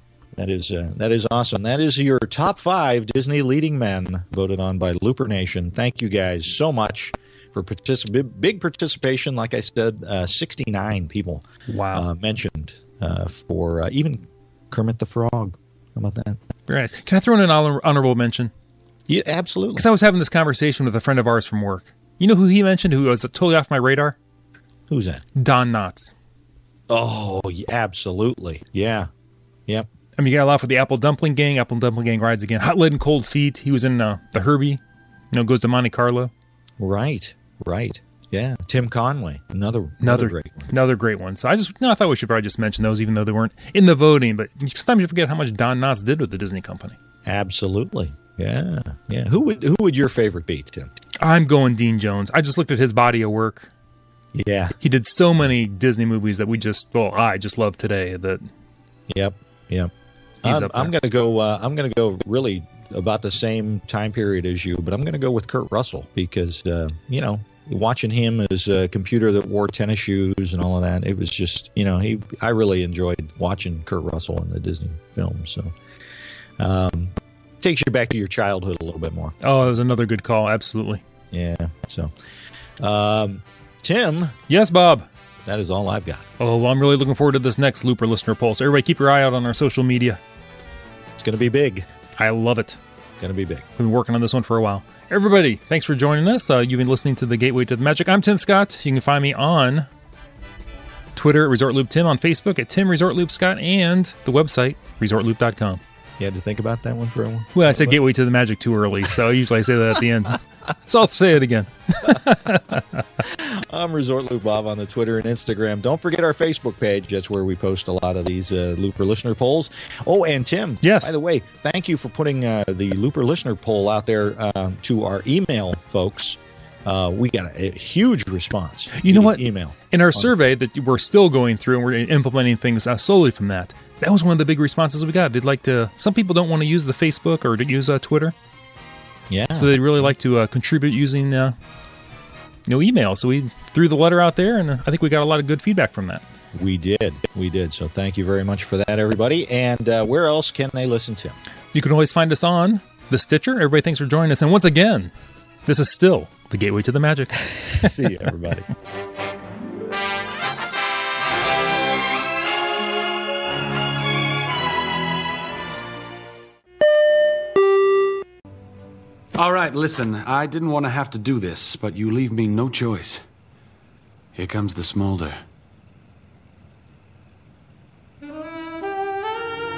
That is uh, that is awesome. That is your top five Disney leading men voted on by Looper Nation. Thank you guys so much for particip- big participation. Like I said, uh, sixty nine people Wow. uh, mentioned uh, for uh, even Kermit the Frog. How about that? Very nice. Can I throw in an honorable mention? Yeah, absolutely. Because I was having this conversation with a friend of ours from work. You know who he mentioned who was totally off my radar? Who's that? Don Knotts. Oh, yeah, absolutely. Yeah. Yep. I mean, you got a lot for the Apple Dumpling Gang. Apple Dumpling Gang rides again. Hot Lead and Cold Feet. He was in uh, the Herbie. You know, goes to Monte Carlo. Right. Right. Yeah, Tim Conway, another Another great one. another great one. So I just no, I thought we should probably just mention those, even though they weren't in the voting. But sometimes you forget how much Don Knotts did with the Disney company. Absolutely. Yeah, yeah. Who would who would your favorite be, Tim? I'm going Dean Jones. I just looked at his body of work. Yeah. He did so many Disney movies that we just well, I just love today. That Yep. Yep. I'm. I'm gonna go. Uh, I'm gonna go really about the same time period as you, but I'm gonna go with Kurt Russell because uh, you know watching him as a computer that wore tennis shoes and all of that. It was just you know he. I really enjoyed watching Kurt Russell in the Disney films. So. Um, takes you back to your childhood a little bit more. oh, that was another good call. Absolutely. Yeah. So, um, Tim, Yes, Bob. that is all I've got. Oh, well, I'm really looking forward to this next Looper listener poll. So everybody, keep your eye out on our social media. It's going to be big. I love it. Going to be big. We've been working on this one for a while. Everybody, thanks for joining us. Uh, you've been listening to the Gateway to the Magic. I'm Tim Scott. You can find me on Twitter at Resort Loop Tim, on Facebook at Tim Resort Loop Scott, and the website resortloop.com. You had to think about that one for a while. Well, I said Gateway to the Magic too early, so usually I say that at the end. So I'll say it again. I'm Resort Loop Bob on the Twitter and Instagram. Don't forget our Facebook page. That's where we post a lot of these uh, Looper listener polls. Oh, and Tim. Yes. By the way, thank you for putting uh, the Looper listener poll out there um, to our email folks. Uh, we got a, a huge response. You know what? Email. In our survey that we're still going through and we're implementing things uh, solely from that, that was one of the big responses we got. They'd like to, some people don't want to use the Facebook or to use uh, Twitter. Yeah. So they'd really like to uh, contribute using uh, you know, email. So we threw the letter out there, and I think we got a lot of good feedback from that. we did. We did. So thank you very much for that, everybody. And uh, where else can they listen to? You can always find us on the Stitcher. Everybody, thanks for joining us. And once again, this is still the gateway to the magic. See you, everybody. All right, listen, I didn't want to have to do this, but you leave me no choice. Here comes the smolder.